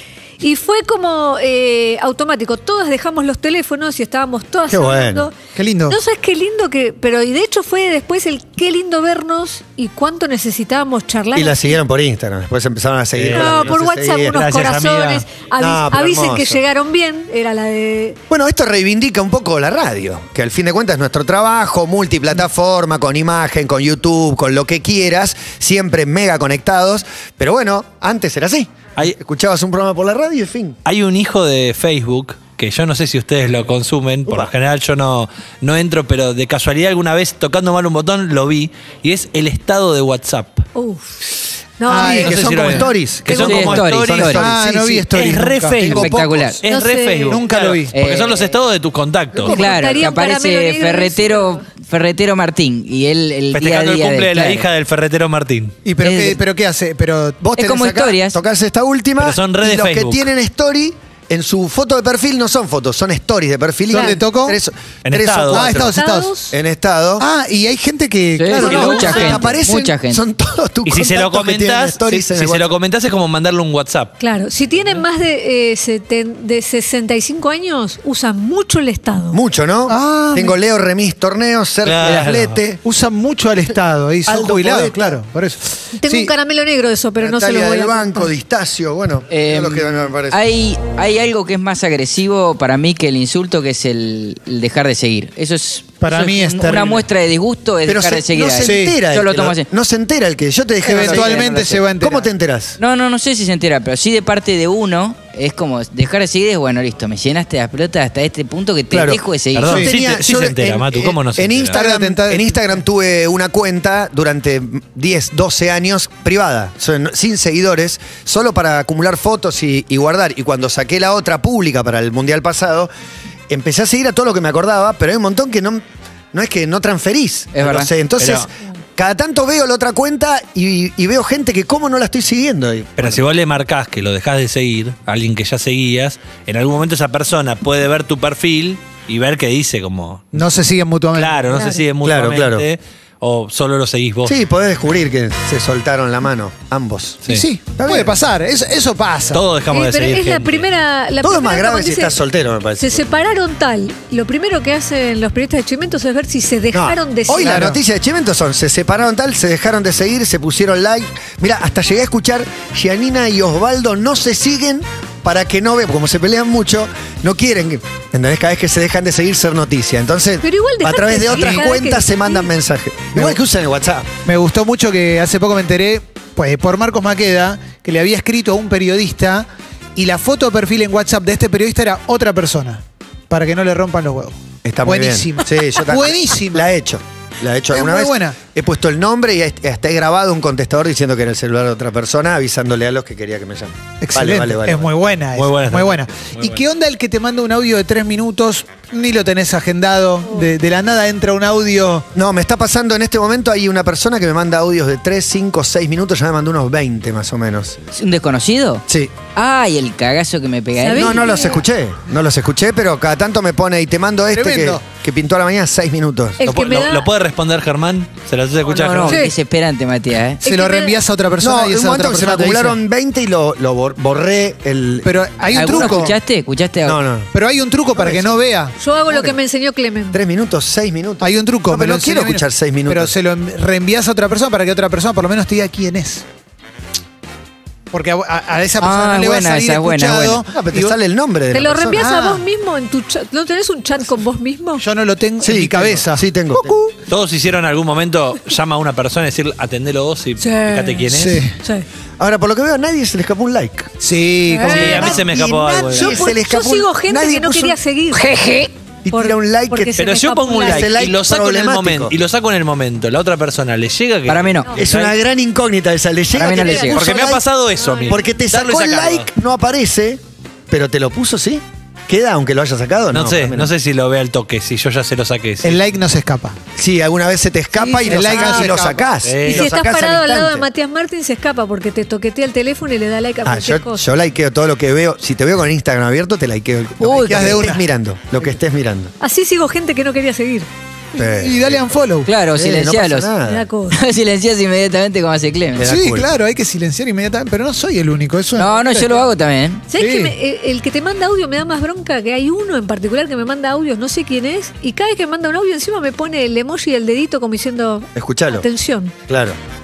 Y fue como eh, automático. Todas dejamos los teléfonos y estábamos todas Qué bueno. hablando. Qué lindo. No sabes qué lindo que. Pero y de hecho fue después el qué lindo vernos y cuánto necesitábamos charlar. Y la siguieron por Instagram. Después empezaron a seguir. Sí. con la no, que por se WhatsApp seguía. unos Gracias, amiga. corazones. Avis- No, pero avisen que hermoso. llegaron bien. Era la de. Bueno, esto reivindica un poco la radio, que al fin de cuentas es nuestro trabajo, multiplataforma, con imagen, con YouTube, con lo que quieras, siempre mega conectados. Pero bueno, antes era así. Ahí- Escuchabas un programa por la radio y fin. Hay un hijo de Facebook que yo no sé si ustedes lo consumen, por lo general yo no, no entro, pero de casualidad alguna vez tocando mal un botón lo vi, y es el estado de WhatsApp. Uff. No, Ah, amigo. que sé son lo como ven. stories. Que Que son son como stories, stories. son stories. Ah, no vi stories Es re nunca. Facebook. Espectacular. Es No re sé. Facebook. Nunca lo vi. Porque son los Eh, estados de tus contactos. Claro, que Cortaría un caramelo aparece negro Ferretero, Ferretero Martín y él el día a Festejando el día cumple de la claro. hija del ferretero Martín. ¿y pero, es- qué, pero qué hace? Pero Vos Es tenés como acá, historias. Tocás esta última. Pero son redes y los Facebook. que tienen story. En su foto de perfil no son fotos, son stories de perfil. ¿Dónde Claro. tocó? Tres, En tres estado. o Ah, cuatro. Estados, Estados. En estado. Ah, y hay gente que Sí, claro, sí, no, mucha no, gente, aparecen, mucha gente. Son todos tus Y si se lo contactos que tienen comentás, si, stories en el si se lo WhatsApp. comentás es como mandarle un WhatsApp. Claro, si tienen más de, eh, seten- de 65 años, usan mucho el Estado. Mucho, ¿no? Ah, Tengo Leo Remis Torneos, Sergio Claro. Atlete. eh, usan mucho al Estado y son Aldo jubilados, Poeta. claro, por eso. Tengo Sí, un caramelo negro de eso, pero Natalia no se lo voy del a Banco, contar. Distacio, bueno, Eh, es lo que me parece. hay, hay algo que es más agresivo para mí que el insulto, que es el, el dejar de seguir. Eso es Para eso es mí es un- terrible. una muestra de disgusto es Pero dejar se- de seguir. no a se alguien. entera. Yo el lo que tomo así. No se entera el que yo te dejé. de hablar. Eventualmente se va a enterar. ¿Cómo te enterás? No, no, no sé si se entera, pero sí de parte de uno Es como dejar así de, bueno, listo, me llenaste las pelotas hasta este punto que te Claro. dejo de seguir. Perdón, Yo sí tenía- te- sí yo se entera, Matu, ¿cómo no se en entera? Instagram, Tarde atentado. en Instagram tuve una cuenta durante 10, 12 años privada, o sea, no- sin seguidores, solo para acumular fotos y, y guardar. Y cuando saqué la otra pública para el Mundial pasado, empecé a seguir a todo lo que me acordaba, pero hay un montón que no, no es que no transferís. Es verdad. No sé, entonces, Pero- cada tanto veo la otra cuenta y, y veo gente que cómo no la estoy siguiendo. Y, Pero si vos le marcás que lo dejás de seguir a alguien que ya seguías, en algún momento esa persona puede ver tu perfil y ver qué dice, como. No se siguen mutuamente. Claro, no Claro. sé si es Claro, mutuamente. claro. O solo lo seguís vos. sí, podés descubrir que se soltaron la mano, ambos. Sí, sí, Está puede bien. pasar. Eso, eso pasa. Todos dejamos Eh, de pero seguir. es la gente. primera. La Todo es primera más grave cuando si estás soltero, me parece. Se separaron tal. Lo primero que hacen los periodistas de Chimentos es ver si se No, dejaron de Hoy las Claro. noticias de Chimento son, se separaron tal, se dejaron de seguir, se pusieron like. Mira, hasta llegué a escuchar Gianina y Osvaldo no se siguen para que no vean, como se pelean mucho, no quieren, que- ¿entendés? Cada vez que se dejan de seguir ser noticia. Entonces, Pero igual a dejate través de de seguir otras cada vez cuentas que "Mm". se mandan sí. mensajes. Igual que usan el WhatsApp. Me gustó mucho que hace poco me enteré, pues por Marcos Maqueda, que le había escrito a un periodista y la foto de perfil en WhatsApp de este periodista era otra persona. Para que no le rompan los huevos. Está muy Buenísimo. bien. Sí, yo también. Buenísimo. La he hecho. La he hecho Es alguna muy vez. buena. He puesto el nombre y hasta hasta he grabado un contestador diciendo que era el celular de otra persona, avisándole a los que quería que me llamen. Excelente. Vale, vale, vale. es muy buena. esa, Muy Muy buena buena. esta. ¿Y qué onda el que te manda un audio de tres minutos? Ni lo tenés agendado. De, de la nada entra un audio. No, me está pasando en este momento. Hay una persona que me manda audios de 3, 5, 6 minutos. Ya me mandó unos 20 más o menos. ¿Es ¿Un desconocido? Sí. Ay, el cagazo que me pegaría. ¿Sabés? No, no los escuché. No los escuché, pero cada tanto me pone y te mando este que, Tremendo. que pintó a la mañana 6 minutos. El ¿Lo, que pu- me lo- da- lo puede responder Germán? ¿Se lo haces escuchar No, Germán? no, Sí. qué desesperante, Matías. ¿eh? Se que lo me- reenvías a otra persona No, y en un esa otra momento se persona me te dice- acumularon 20 y lo, lo bor- borré el. Pero hay un ¿Alguno truco. escuchaste? ¿Escuchaste? no, no. Pero hay un truco para que no vea. Yo hago lo que me enseñó Clemente. 3 minutos, 6 minutos. Hay un truco. No, me pero lo no quiero enseñó- escuchar 6 minutos. Pero se lo en- reenvías a otra persona para que otra persona por lo menos te diga quién es. Porque a, a- a esa persona Ah, no le buena, va a salir esa es buena, escuchado. Ah, pero Y te vos- sale el nombre de ¿Te la lo persona. reenvías Ah. a vos mismo en tu chat? ¿No tenés un chat con vos mismo? Yo no lo tengo Sí, en mi tengo. cabeza. Sí, tengo. Cucú. Todos hicieron en algún momento, llama a una persona y decir, atendelo vos y Sí. fíjate quién es. Sí. Sí. Ahora, por lo que veo, a nadie se le escapó un like. Sí, Eh. como- Sí, a mí se me Nadie, escapó algo. nadie Yo se Por- le yo escapó un- sigo gente nadie que no puso quería un- seguir. Jeje. Y tira un like que- porque se Pero me si yo escapó pongo un la- like, Ese like y lo saco en el problemático. momento y lo saco en el momento, la otra persona le llega que Para mí no. Es una gran incógnita esa. Le llega Para mí no que le te llega. puso Porque me ha like, pasado eso a mí. Porque te Darlo y sacó el sacarlo. like, no aparece, pero te lo puso, ¿sí? ¿Queda aunque lo haya sacado? No, sé, también no sé si lo ve al toque, si yo ya se lo saqué. sí. el like no se escapa. Sí, alguna vez se te escapa Sí, y, el lo like sacás, no y se lo escapa. sacás. Sí. y Y lo si estás sacás parado al lado de instante. Matías Martín se escapa porque te toquetea el teléfono y le da like a Ah, cualquier yo, cosa. yo likeo todo lo que veo. Si te veo con Instagram abierto, te likeo. Lo Uy, que de una. estés mirando. Lo que estés mirando. Así sigo gente que no quería seguir. Eh. Y dale unfollow. Claro, silencialos. Ah. Me da cosa. Silencias inmediatamente como hace Clemen. Me da Sí, culo. claro, hay que silenciar inmediatamente. Pero no soy el único. Eso es- No, no, yo lo hago también. ¿Sabés Sí. que me- eh, el que te manda audio me da más bronca que hay uno en particular que me manda audios, no sé quién es, y cada vez que me manda un audio encima me pone el emoji del dedito como diciendo Escuchalo. atención. Claro.